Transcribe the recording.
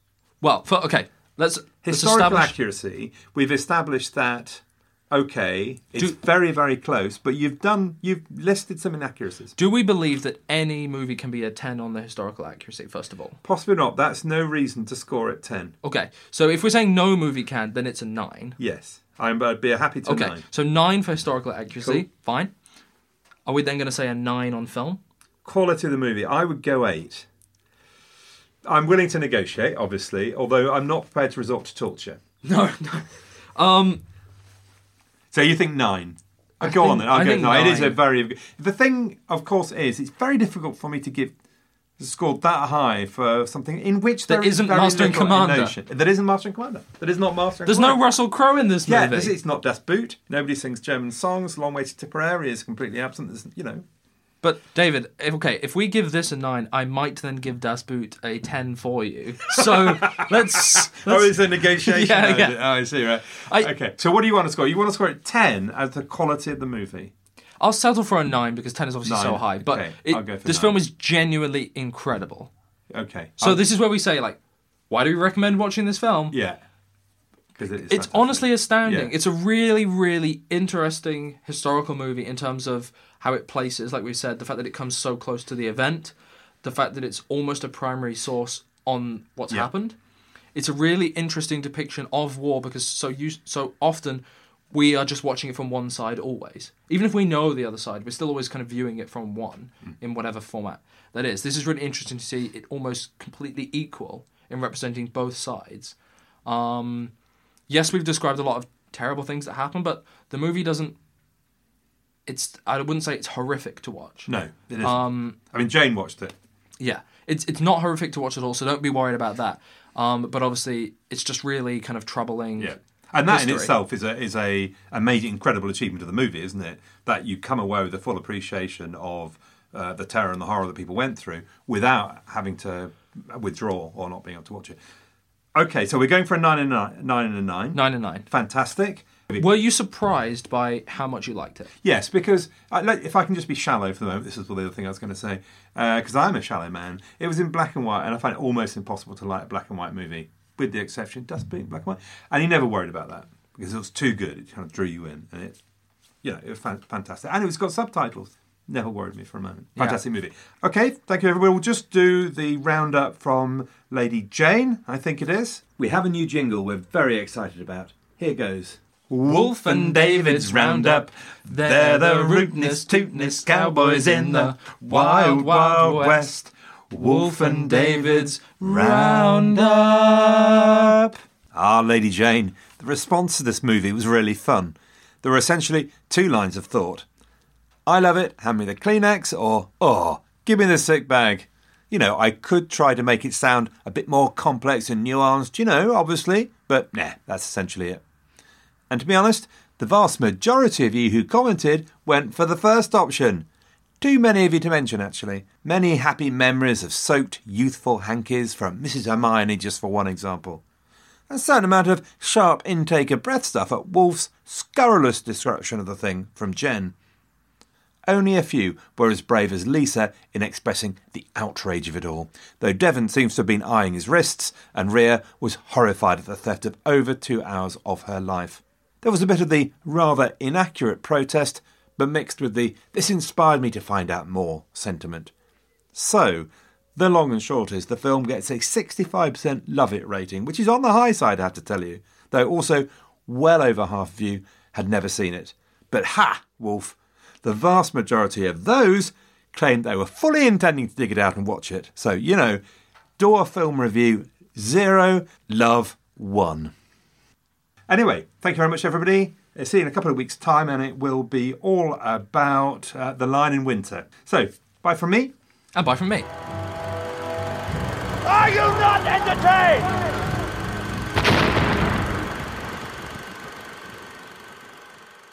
Well, for, okay, let's, let's Historical establish. accuracy. We've established that. Okay, it's Do- very, very close, but you've done. You've listed some inaccuracies. Do we believe that any movie can be a ten on the historical accuracy? First of all, Possibly not. That's no reason to score at ten. okay. So if we're saying no movie can, then it's a nine. Yes, I'm, I'd be happy to Okay, nine. so nine for historical accuracy, Cool. fine. Are we then going to say a nine on film? Quality of the movie, I would go eight. I'm willing to negotiate, obviously, although I'm not prepared to resort to torture. No, no. Um, So you think nine? I Go on then. I'll I go think nine. It is a very. The thing, of course, is it's very difficult for me to give scored that high for something in which That there isn't very Master and Commander. emotion. That isn't Master and Commander. That is not Master There's Commander. no Russell Crowe in this Yeah, movie. this, it's not Das Boot. Nobody sings German songs. Long Way to Tipperary is completely absent. There's, you know, But David, if, okay, if we give this a nine, I might then give Das Boot a ten for you. So let's. oh, let's it's a negotiation. Yeah, oh, yeah. Oh, I see. Right. I- okay. So, what do you want to score? You want to score it ten as the quality of the movie. I'll settle for a nine because ten is obviously so high. But okay, it- I'll go for this nine. film is genuinely incredible. Okay. So I'll- this is where we say like, why do we recommend watching this film? yeah, because it It's honestly astounding. Yeah. It's a really, really interesting historical movie in terms of how it places, like we said, the fact that it comes so close to the event, the fact that it's almost a primary source on what's Yeah. happened. It's a really interesting depiction of war because so you so often we are just watching it from one side always. Even if we know the other side, we're still always kind of viewing it from one Mm. in whatever format that is. This is really interesting to see it almost completely equal in representing both sides. Um, yes, we've described a lot of terrible things that happen, but the movie doesn't. It's I wouldn't say it's horrific to watch. No, it isn't. Um, I mean, Jane watched it. yeah, it's it's not horrific to watch at all, so don't be worried about that. Um, but obviously, it's just really kind of troubling. Yeah. And that in itself is a is a, a major incredible achievement of the movie, isn't it? That you come away with a full appreciation of uh, the terror and the horror that people went through without having to withdraw or not being able to watch it. Okay, so we're going for a nine and nine, nine and a nine. Nine and nine. Fantastic. Were you surprised by how much you liked it? Yes, because uh, I, if I can just be shallow for the moment, this is the other thing I was going to say. Uh, because I'm a shallow man. It was in black and white, and I find it almost impossible to like a black and white movie, with the exception Dust being black and white. And he never worried about that because it was too good. It kind of drew you in, and it, you know, it was fantastic. And it was got subtitles. Never worried me for a moment. Yeah. Fantastic movie. Okay, thank you, everybody. We'll just do the roundup from Lady Jane, I think it is. We have a new jingle we're very excited about. Here goes. Wolf and David's Roundup. They're the rootinest, tootinest cowboys in the wild, wild west. Wolf and David's Roundup. Ah, Lady Jane, the response to this movie was really fun. There were essentially two lines of thought. I love it, hand me the Kleenex, or, oh, give me the sick bag. You know, I could try to make it sound a bit more complex and nuanced, you know, obviously, but nah, that's essentially it. And to be honest, the vast majority of you who commented went for the first option. Too many of you to mention, actually. Many happy memories of soaked, youthful hankies from Mrs. Hermione, just for one example. A certain amount of sharp intake of breath stuff at Wolf's scurrilous description of the thing from Jen. Only a few were as brave as Lisa in expressing the outrage of it all, though Devon seems to have been eyeing his wrists, and Rhea was horrified at the theft of over two hours of her life. There was a bit of the rather inaccurate protest, but mixed with the this inspired me to find out more sentiment. So, the long and short is the film gets a 65% love it rating, which is on the high side, I have to tell you. though also well over half of you had never seen it. But ha, Wolf, the vast majority of those claimed they were fully intending to dig it out and watch it. So, you know, Door Film Review zero, love one. Anyway, thank you very much, everybody. See you in a couple of weeks' time, and it will be all about uh, The Lion in Winter. So, bye from me. And bye from me. Are you not entertained?